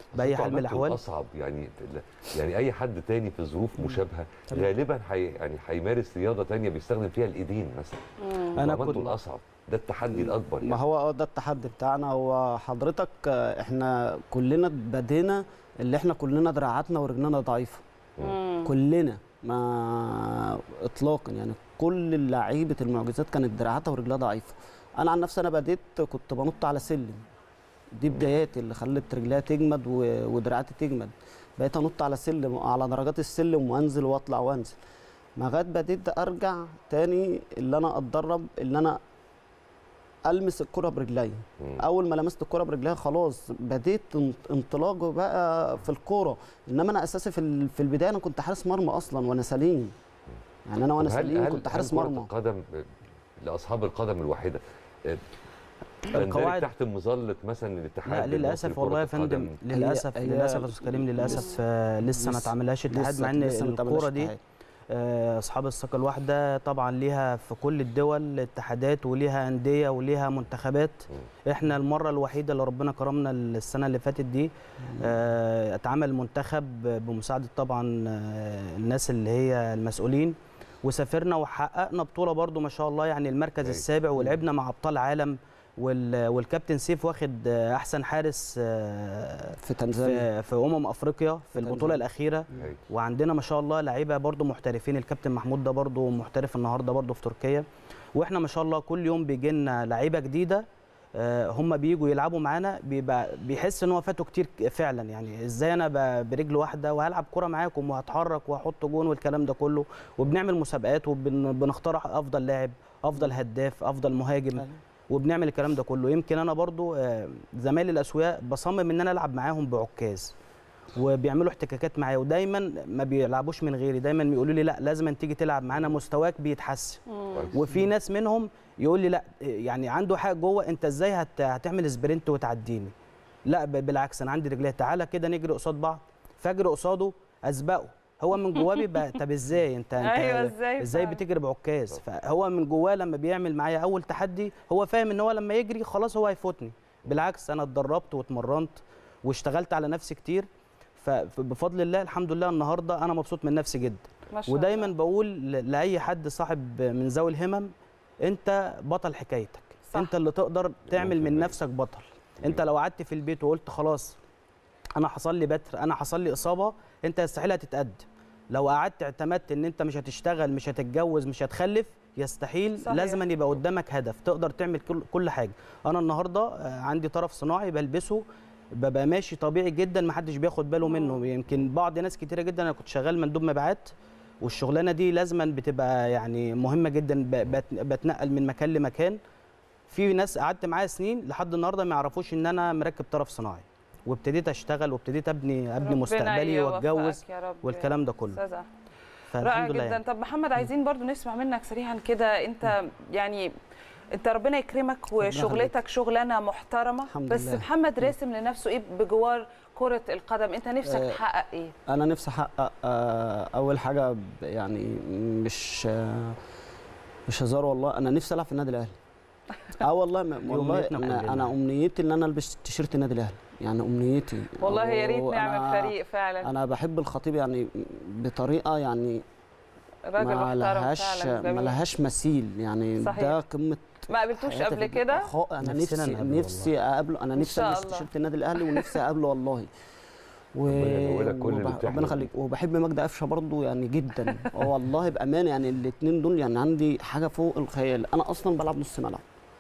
بأي حال من الأحوال؟ الأصعب يعني يعني أي حد تاني في ظروف مشابهة. غالبا حي يعني هيمارس رياضة تانية بيستخدم فيها الإيدين مثلا. أنا كنت الأصعب ده التحدي الأكبر ما يعني. هو آه ده التحدي بتاعنا. هو حضرتك آه، إحنا كلنا بدينا اللي إحنا كلنا دراعاتنا ورجلنا ضعيفة. كلنا ما اطلاقا. يعني كل لعيبه المعجزات كانت دراعاتها ورجلها ضعيفة. أنا عن نفسي أنا بديت كنت بنط على سلم. دي بداياتي اللي خلت رجليها تجمد ودراعاتي تجمد. بقيت انط على سلم على درجات السلم وانزل واطلع وانزل. لغاية بديت ارجع تاني اللي أنا اتدرب اللي أنا المس الكرة برجلي. مم. اول ما لمست الكرة برجليها خلاص بديت ان- انطلاق بقى في الكورة. انما أنا اساسي في في البداية أنا كنت حارس مرمى أصلا وأنا سليم. يعني أنا وأنا سليم كنت حارس مرمى. القدم لأصحاب القدم الواحده آه، القواعد- تحت مظلة مثلا الاتحاد لا للأسف والله يا؟ فندم للأسف هي- للأسف يا أستاذ كريم للاسف لسه- آه، لسه ما اتعملهاش اتحاد مع إن الكورة دي. آه، أصحاب الثقة الواحدة طبعا ليها في كل الدول اتحادات وليها أندية وليها منتخبات إحنا المرة الوحيدة اللي ربنا كرمنا السنة اللي فاتت دي آه، اتعمل منتخب بمساعدة طبعا الناس اللي هي المسؤولين وسافرنا وحققنا بطولة برضو ما شاء الله يعني المركز. السابع ولعبنا مع أبطال عالم والكابتن سيف واخد أحسن حارس آه، في تنزانيا في في أمم أفريقيا في. البطولة الأخيرة. وعندنا ما شاء الله لعيبة برضو محترفين الكابتن محمود ده برضو محترف النهارده برضو في تركيا وإحنا ما شاء الله كل يوم بيجي لنا لعيبة جديدة آه، هم بيجوا يلعبوا معانا بيبقى بيحس إن هو فاته كتير فعلا يعني إزاي أنا ب- برجل واحدة وهلعب كرة معاكم وهتحرك وهحط جون والكلام ده كله وبنعمل مسابقات وبنختار أفضل لاعب أفضل هداف أفضل مهاجم. وبنعمل الكلام ده كله. يمكن أنا برضو آه، زمايلي الأسوياء بصمم إن أنا ألعب معاهم بعكاز وبيعملوا احتكاكات معايا ودايما ما بيلعبوش من غيري. دايما بيقولوا لي لا لازم تيجي تلعب معانا مستواك بيتحسن. وفي ناس منهم يقول لي لا يعني عنده حاجة جوه أنت إزاي هت... هتعمل سبرنت وتعديني؟ لا. بالعكس أنا عندي رجليه تعالى كده نجري قصاد بعض. فاجري قصاده أسبقه. هو من جواه بيبقى طب إزاي انت أنت أيوة، إزاي إزاي فعلا. بتجري بعكاز فهو من جواه لما بيعمل معايا أول تحدي هو فاهم إن هو لما يجري خلاص هو هيفوتني بالعكس أنا اتدربت واتمرنت واشتغلت على نفسي كتير فبفضل الله الحمد لله النهارده أنا مبسوط من نفسي جدا ودايما. بقول ل- لأي حد صاحب من ذوي الهمم أنت بطل حكايتك صح. أنت اللي تقدر تعمل من 100%. نفسك بطل أنت لو قعدت في البيت وقلت خلاص أنا حصل لي بتر أنا حصل لي إصابة أنت يستحيل هتتقدم لو قعدت اعتمدت إن أنت مش هتشتغل مش هتتجوز مش هتخلف يستحيل. صحيح. لازم يبقى قدامك هدف تقدر تعمل كل كل حاجة. أنا النهارده آه، عندي طرف صناعي بلبسه ببقى ماشي طبيعي جدا ما حدش بياخد باله منه. يمكن بعض ناس كتيرة جدا أنا كنت شغال مندوب مبيعات والشغلانة دي لازما بتبقى يعني مهمة جدا بتنقل من مكان لمكان. في ناس قعدت معايا سنين لحد النهارده ما يعرفوش إن أنا مركب طرف صناعي. وابتديت اشتغل وابتديت ابني ابني مستقبلي واتجوز. والكلام ده كله. رائع جدا. يعني. طب محمد عايزين برضو نسمع منك سريعا كده. انت يعني انت ربنا يكرمك وشغلتك شغلانة محترمة. الحمد بس لله. محمد راسم لنفسه إيه بجوار كرة القدم؟ انت نفسك آه، تحقق إيه؟ أنا نفسي أحقق آه، أول حاجة يعني مش آه، مش هزار والله. أنا نفسي ألعب في النادي الأهلي. آه والله والله أنا, أمنيتي إن أنا ألبس تيشيرت النادي الأهلي. يعني أمنيتي. والله يا ريت نعمل فريق فعلا. أنا بحب الخطيب يعني بطريقة يعني راجل ما محترم لهاش فعلا ما لهاش مثيل يعني صحيح. ده قمة ما قابلتوش قبل كده؟ أنا نفسي نفسي أقابله. أنا نفسي البس. تيشيرت النادي الأهلي ونفسي أقابله والله. و... ربنا يخليك. وبحب مجدي قفشة برضه يعني جدا. والله بأمانة يعني الاثنين دول يعني عندي حاجة فوق الخيال. أنا أصلا بلعب نص ملعب.